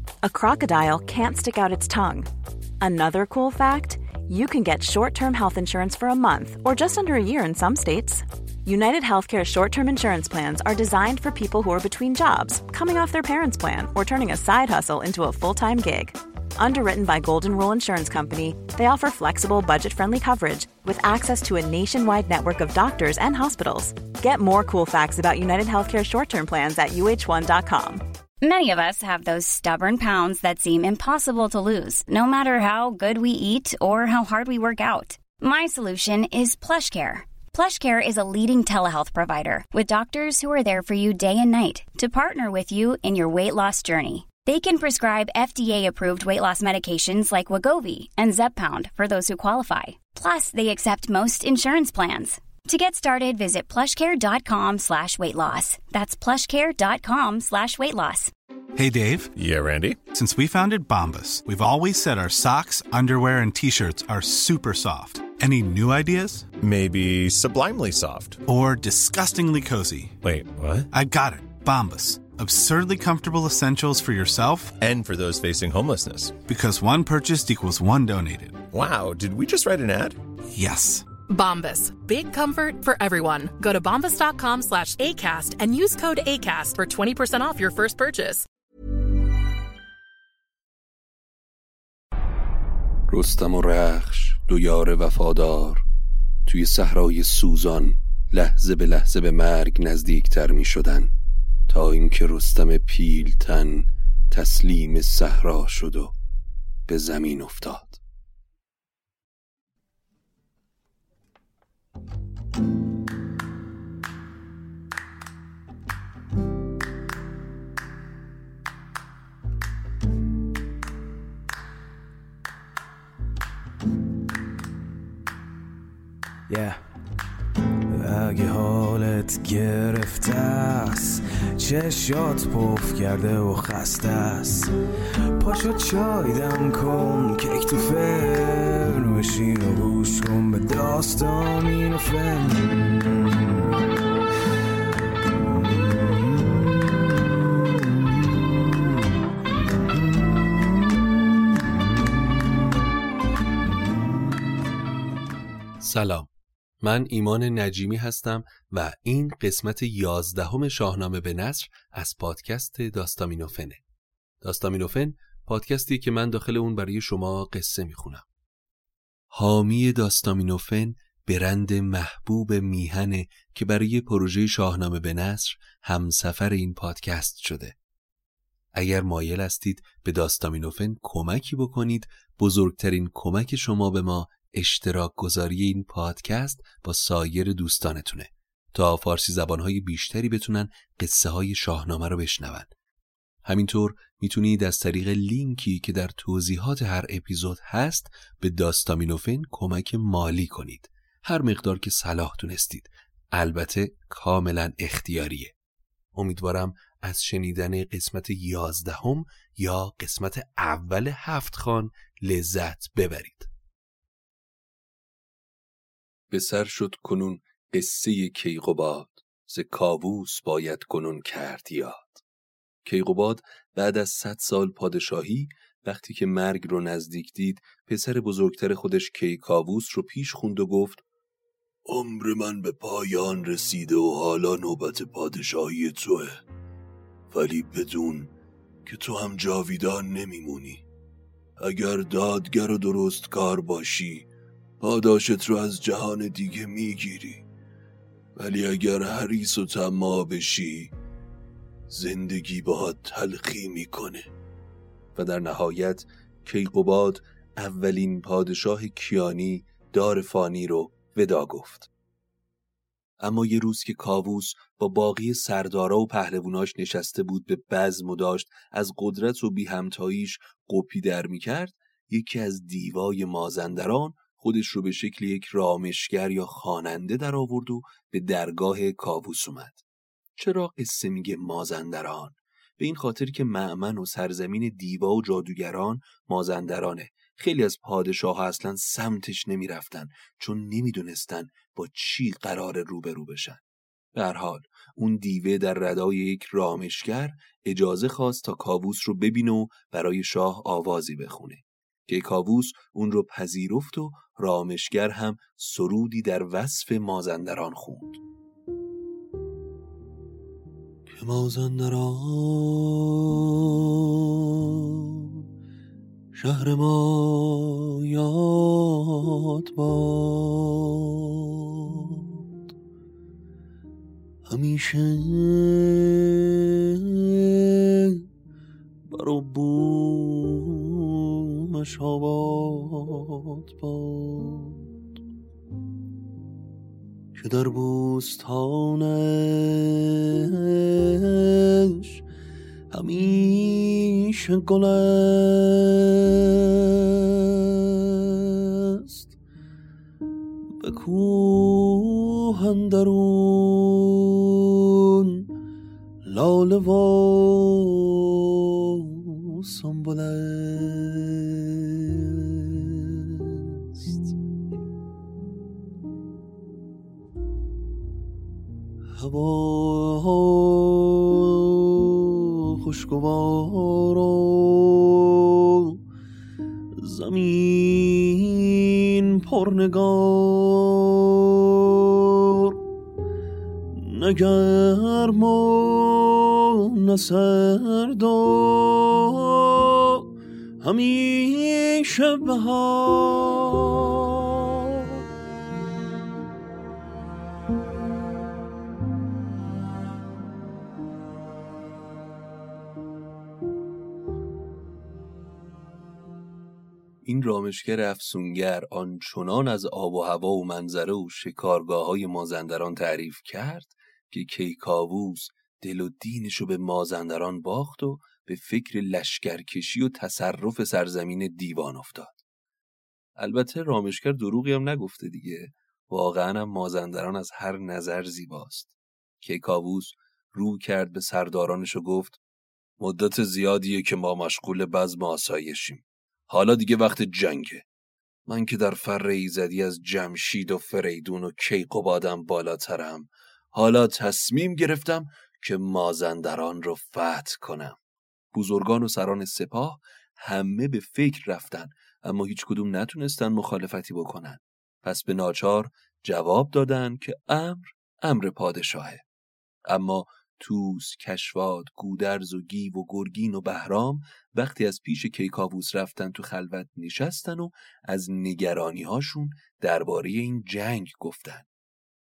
a crocodile can't stick out its tongue. Another cool fact you can get short term health insurance for a month or just under a year in some states. United Healthcare short term insurance plans are designed for people who are between jobs, coming off their parents' plan, or turning a side hustle into a full time gig. Underwritten by Golden Rule Insurance Company, they offer flexible, budget friendly coverage with access to a nationwide network of doctors and hospitals. Get more cool facts about United Healthcare short term plans at uh1.com. Many of us have those stubborn pounds that seem impossible to lose, no matter how good we eat or how hard we work out. My solution is PlushCare. PlushCare is a leading telehealth provider with doctors who are there for you day and night to partner with you in your weight loss journey. They can prescribe FDA-approved weight loss medications like Wagovi and Zepbound for those who qualify. Plus, they accept most insurance plans. To get started, visit plushcare.com slash weight loss. That's plushcare.com slash weight loss. Hey, Dave. Yeah, Randy. Since we founded Bombus, we've always said our socks, underwear, and T-shirts are super soft. Any new ideas? Maybe sublimely soft. Or disgustingly cozy. Wait, what? I got it. Bombus. Absurdly comfortable essentials for yourself and for those facing homelessness. Because one purchased equals one donated. Wow, did we just write an ad? Yes. Bombas. Big comfort for everyone. Go to bombas.com slash ACAST and use code ACAST for 20% off your first purchase. رستم و رخش دو یار وفادار توی صحرای سوزان لحظه به لحظه به مرگ نزدیکتر می شدن تا اینکه رستم پیلتن تسلیم صحرا شد و به زمین افتاد Yeah. اگه حالت گرفته است چشات پف کرده و خسته است پاشو چای دم کن کیک تو فرن بشین و گوش کن به داستان این فن. سلام. من ایمان نجیمی هستم و این قسمت یازدهم شاهنامه به نصر از پادکست داستامینوفنه. داستامینوفن پادکستی که من داخل اون برای شما قصه می‌خونم. حامی داستامینوفن برند محبوب میهنه که برای پروژه شاهنامه به نصر همسفر این پادکست شده. اگر مایل هستید به داستامینوفن کمکی بکنید بزرگترین کمک شما به ما اشتراک گذاری این پادکست با سایر دوستانتونه تا فارسی زبانهای بیشتری بتونن قصه های شاهنامه رو بشنون. همینطور می‌تونید از طریق لینکی که در توضیحات هر اپیزود هست به داستامینوفن کمک مالی کنید. هر مقدار که صلاح دونستید. البته کاملا اختیاریه. امیدوارم از شنیدن قسمت یازدهم یا قسمت اول هفت خان لذت ببرید. به سر شد کنون قصه کیقوباد ز کاووس باید کنون کرد یاد. کیقوباد بعد از صد سال پادشاهی وقتی که مرگ رو نزدیک دید پسر بزرگتر خودش کیکاووس رو پیش خوند و گفت عمر من به پایان رسیده و حالا نوبت پادشاهی توه. ولی بدون که تو هم جاویدان نمیمونی. اگر دادگر و درست کار باشی پاداشت رو از جهان دیگه می‌گیری. ولی اگر حریص و طماع بشی زندگی باهات تلخی می‌کنه. و در نهایت کیقوباد اولین پادشاه کیانی دار فانی رو ودا گفت. اما یه روز که کاووس با باقی سردارا و پهلووناش نشسته بود به بزم و داشت از قدرت و بی همتاییش قپی در می‌کرد یکی از دیوای مازندران خودش رو به شکل یک رامشگر یا خواننده در آورد و به درگاه کاووس اومد. چرا قصه میگه مازندران؟ به این خاطر که معمن و سرزمین دیوا و جادوگران مازندرانه. خیلی از پادشاه ها اصلا سمتش نمی‌رفتن چون نمی‌دونستن با چی قرار روبرو بشن. در حال اون دیوه در ردای یک رامشگر اجازه خواست تا کاووس رو ببینه و برای شاه آوازی بخونه که کاووس اون رو پذیرفت و رامشگر هم سرودی در وصف مازندران خوند. که مازندران شهر ما یاد باد. همیشه بر بومش آباد باد. که در بوستانش همیشه گل است. به کوه اندرون لاله سنبل است هوا خوشگوار و زمین پرنگار. نگرم و نسردا همیشه بهار این رامشگر افسونگر آنچنان از آب و هوا و منظره و شکارگاه های مازندران تعریف کرد که کیکاووس دل و دینشو به مازندران باخت و به فکر لشکرکشی و تصرف سرزمین دیوان افتاد. البته رامشگر دروغی هم نگفته دیگه. واقعا هم مازندران از هر نظر زیباست. کیکاووس رو کرد به سردارانش و گفت مدت زیادیه که ما مشغول بزم آسایشیم. حالا دیگه وقت جنگه. من که در فر ایزدی از جمشید و فریدون و کیقوبادم بالاترم. حالا تصمیم گرفتم که مازندران رو فتح کنم. بزرگان و سران سپاه همه به فکر رفتن اما هیچ کدوم نتونستن مخالفتی بکنن. پس به ناچار جواب دادن که امر امر پادشاهه. اما توس، کشواد، گودرز و گیو و گرگین و بهرام وقتی از پیش کیکاووس رفتن تو خلوت نشستن و از نگرانی هاشون درباره این جنگ گفتن.